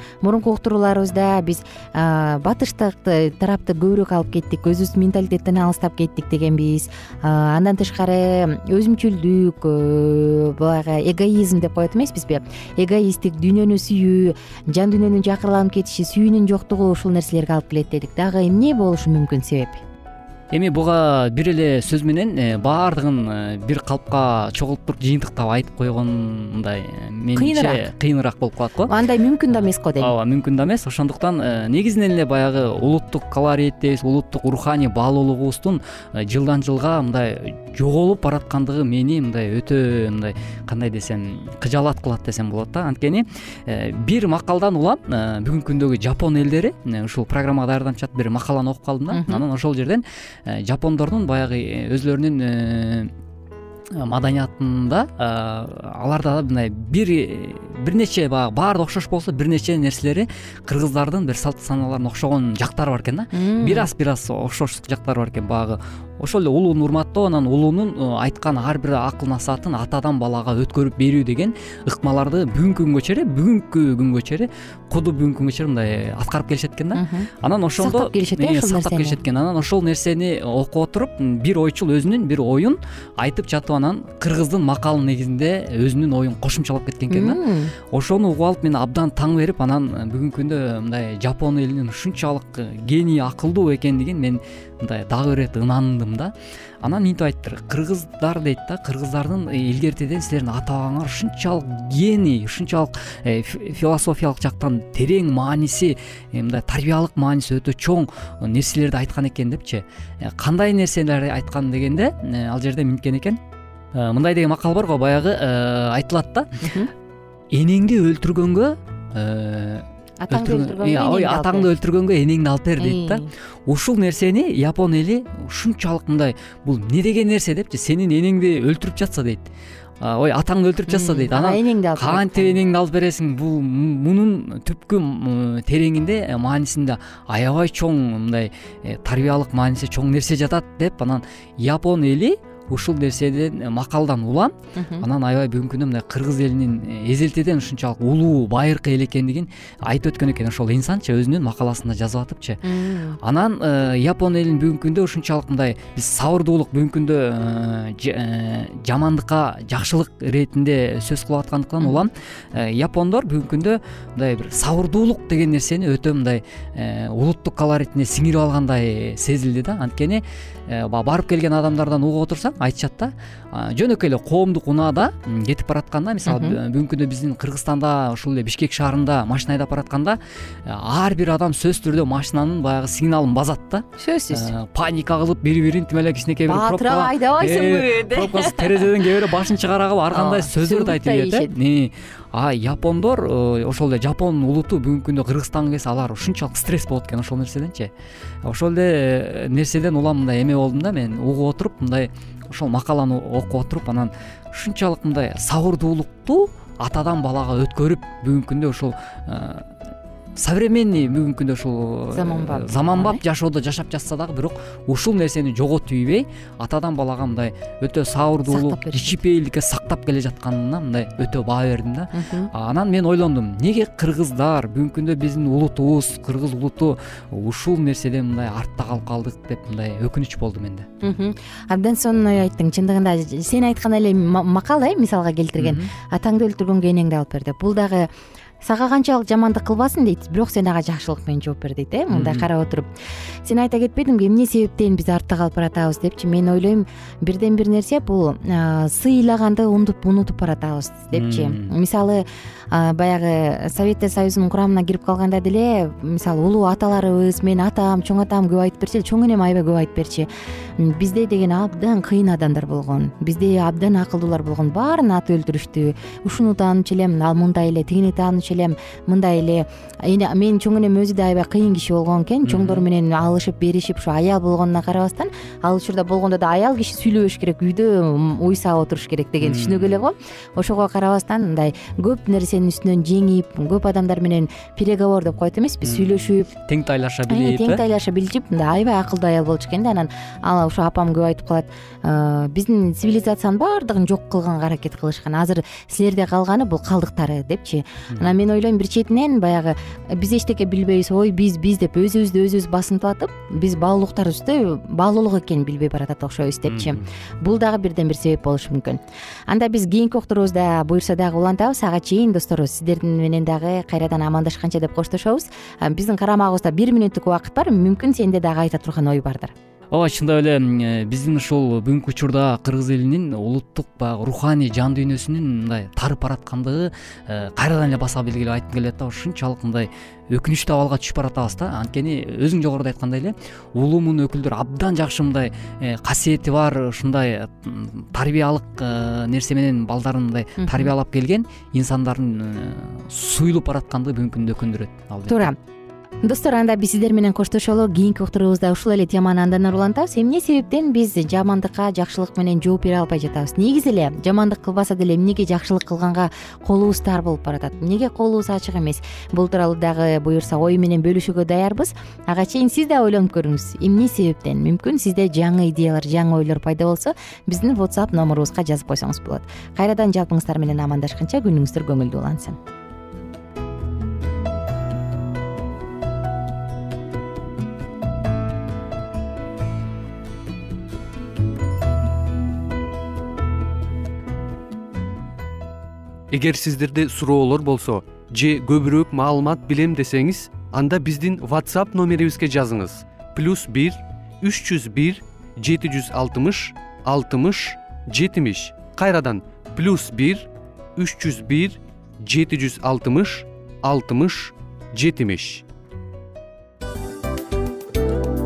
мурунку уктурууларыбызда биз батыштык тарапты көбүрөөк алып кеттик өзүбүздүн менталитеттен алыстап кеттик дегенбиз андан тышкары өзүмчүлдүк э, баягы эгоизм деп коет эмеспизби эгоисттик дүйнөнү сүйүү жан дүйнөнүн жакырланып кетиши сүйүүнүн жоктугу ушул нерселерге алып келет дедик. Дагы эмне болушу мүмкүн себеп эми буга бир эле сөз менен э, баардыгын э, бир калпка чогултуп жыйынтыктап айтып койгон мындай э, менимче кыйыныраак. кыйыныраак болуп калат го. Андай мүмкүн да эмес го дейм. Ооба мүмкүн да эмес. Ошондуктан негизинен эле баягы улуттук колорит дейбиз улуттук руханий баалуулугубуздун жылдан жылга мындай жоголуп бараткандыгы мени мындай өтө мындай кандай десем кыжаалат кылат десем болот да. Анткени бир макалдан улам бүгүнкү күндөгү жапон элдери ушул программага даярданып жатып бир макаланы окуп калдым да. Анан ошол жерден жапондордун баягы э, өзүлөрүнүн э, маданиятында аларда мындай бир бир нече баягы баары окшош болсо бир нече нерселери кыргыздардын бир салт санааларына окшогон жактары бар экен да. Бир аз бир аз окшош жактары бар экен баягы ошол эле улууну урматтоо анан улуунун э, айткан ар бир акыл насаатын атадан балага өткөрүп берүү деген ыкмаларды бүгүнкү күнгө чейин бүгүнкү күнгө чейин куду бүгүнкү күнгө чейин мындай аткарып келишет экен да. Анан ошондо сактап келишет э сактап келишет экен. Анан ошол нерсени окуп отуруп бир ойчул өзүнүн бир оюн айтып жатып анан кыргыздын макалынын негизинде өзүнүн оюн кошумчалап кеткен экен да. Ошону угуп алып мен абдан таң берип анан бүгүнкү күндө мындай жапон элинин ушунчалык гений акылдуу экендигин мен мындай дагы бир ирет ынандым да анан мынтип айттыр. Кыргыздар дейт да кыргыздардын илгертеден силердин ата бабаңар ушунчалык гений ушунчалык э, философиялык жактан терең мааниси э, мындай тарбиялык мааниси өтө чоң нерселерди айткан экен депчи. Э, кандай нерселерди айткан дегенде ал жерде мынткен экен? Мындай деген макал бар го баягы айтылат да. Энеңди өлтүргөнгө ой атаңды өлтүргөнгө энеңди алып бер дейт да. Ушул нерсени япон эли ушунчалык мындай бул эмне деген нерсе депчи сенин энеңди өлтүрүп жатса дейт. Ой атаңды өлтүрүп жатса дейт анан энеңди алып кантип энеңди алып бересиң? Бул мунун түпкү тереңинде э, маанисинде аябай чоң мындай э, тарбиялык мааниси чоң нерсе жатат деп анан япон эли ушул нерседен э, макалдан улам. Анан аябай бүгүнкү күндө мындай кыргыз элинин э, эзелтеден ушунчалык улуу байыркы эл экендигин айтып өткөн экен. Ошол инсанчы өзүнүн макаласында жазып атыпчы. Анан э, япон элин бүгүнкү күндө ушунчалык мындай биз сабырдуулук бүгүнкү күндө жамандыкка жакшылык иретинде сөз кылып аткандыктан улам. Япондор бүгүнкү күндө мындай бир сабырдуулук деген нерсени өтө мындай улуттук колоритине сиңирип алгандай сезилди да. Анткени барып келген адамдардан угуп отурсаң айтышат да жөнөкөй эле коомдук унаада кетип баратканда мисалы бүгүнкү күндө биздин кыргызстанда ушул эле бишкек шаарында машина айдап баратканда ар бир адам сөзсүз түрдө машинанын баягы сигналын базат да. Сөзсүз. Паника кылып бири бирин тим эле кичинекей бир баатырап айдабайсыңбы э, пробкасы терезеден кээ бирөө башын чыгарагып ар кандай сөздөрдү айтып ийет э а япондор э, ошол эле жапон улуту бүгүнкү күндө кыргызстанга келсе алар ушунчалык стресс болот экен ошол нерседенчи. Ошол эле э, нерседен улам мындай эме болдум да мен угуп отуруп мындай ошол макаланы окуп отуруп анан ушунчалык мындай сабырдуулукту атадан балага өткөрүп бүгүнкү күндө ушул современный бүгүнкү күндө ушул заманбап. заманбап жашоодо жашап жатса дагы бирок ушул нерсени жоготуп ийбей атадан балага мындай өтө сабырдуулук кичипейилдикке сактап келе жатканына мындай өтө баа бердим да. Анан мен ойлондум эмнеге кыргыздар бүгүнкү күндө биздин улутубуз кыргыз улуту ушул нерседен мындай артта калып калдык деп мындай өкүнүч болду менде. Абдан сонун ой айттың чындыгында сен айткан эле макал э мисалга келтирген. Атаңды өлтүргөнгө энеңди алып бер деп. Бул дагы сага канчалык жамандык кылбасын дейт бирок сен ага жакшылык менен жооп бер дейт э? Мындай карап отуруп. Сен айта кетпедиңби эмне себептен биз артта калып баратабыз депчи? Мен ойлойм бирден бир нерсе бул сыйлаганды унутуп баратабыз депчи. Мисалы баягы советтер союзунун курамына кирип калганда деле мисалы улуу аталарыбыз менин атам чоң атам көп айтып берчү чоң энем аябай көп айтып берчү бизде деген абдан кыйын адамдар болгон бизде абдан акылдуулар болгон баарын атып өлтүрүштү ушуну таанычу элем ал мындай эле тигини таанычу элем мындай эле менин чоң энем өзү да аябай кыйын киши болгон экен чоңдор менен алышып беришип ушу аял болгонуна карабастан ал учурда болгондо да аял киши сүйлөбөш керек үйдө уй саап отуруш керек дегенди түшүнүк эле го. Ошого карабастан мындай көп нерсенин үстүнөн жеңип көп адамдар менен переговор деп коет эмеспи сүйлөшүп. Тең тайлаша билип тең тайлаша билишип мындай аябай акылдуу аял болчу экен да анан. Ал ошо апам көп айтып калат биздин цивилизациянын баардыгын жок кылганга аракет кылышкан азыр силерде калганы бул калдыктары депчи. Анан мен ойлойм бир четинен баягы биз эчтеке билбейбиз ой биз биз деп өзүбүздү өзүбүз басынтып атып биз баалуулуктарыбызды баалуулук экенин билбей баратат окшойбуз депчи бул дагы бирден бир себеп болушу мүмкүн. Анда биз кийинки уктуруубузда буюрса дагы улантабыз. Ага чейин достор сиздер менен дагы кайрадан амандашканча деп коштошобуз. Биздин карамагыбызда бир мүнөттүк убакыт бар. Мүмкүн сенде дагы айта турган ой бардыр ооба чындап эле э, биздин ушул бүгүнкү учурда кыргыз элинин улуттук баягы руханий жан дүйнөсүнүн мындай тарып бараткандыгы э, кайрадан эле баса белгилеп айткым келет да ушунчалык мындай өкүнүчтүү абалга түшүп баратабыз да анткени өзүң жогоруда айткандай эле улуумун өкүлдөрү абдан жакшы мындай э, касиети бар ушундай тарбиялык нерсе менен балдарын мындай тарбиялап келген инсандардын суюлуп бараткандыгы бүгүнкү күндө өкүндүрөт албетте туура достор анда биз сиздер менен коштошолу кийинки уктуруубузда ушул эле теманы андан ары улантабыз. Эмне себептен биз жамандыкка жакшылык менен жооп бере албай жатабыз? Негизи эле жамандык кылбаса деле эмнеге жакшылык кылганга колубуз тар болуп баратат? Эмнеге колубуз ачык эмес? Бул тууралуу дагы буюрса ой менен бөлүшүүгө даярбыз. Ага чейин сиз да ойлонуп көрүңүз. Эмне себептен? Мүмкүн сизде жаңы идеялар жаңы ойлор пайда болсо биздин whatsapp номурубузга жазып койсоңуз болот. Кайрадан жалпыңыздар менен амандашканча күнүңүздөр көңүлдүү улансын эгер сиздерде суроолор болсо же көбүрөөк маалымат билем десеңиз анда биздин whatsapp номерибизге жазыңыз. Плюс бир үч жүз бир жети жүз алтымыш алтымыш жетимиш. Кайрадан плюс бир үч жүз бир жети жүз алтымыш алтымыш жетимиш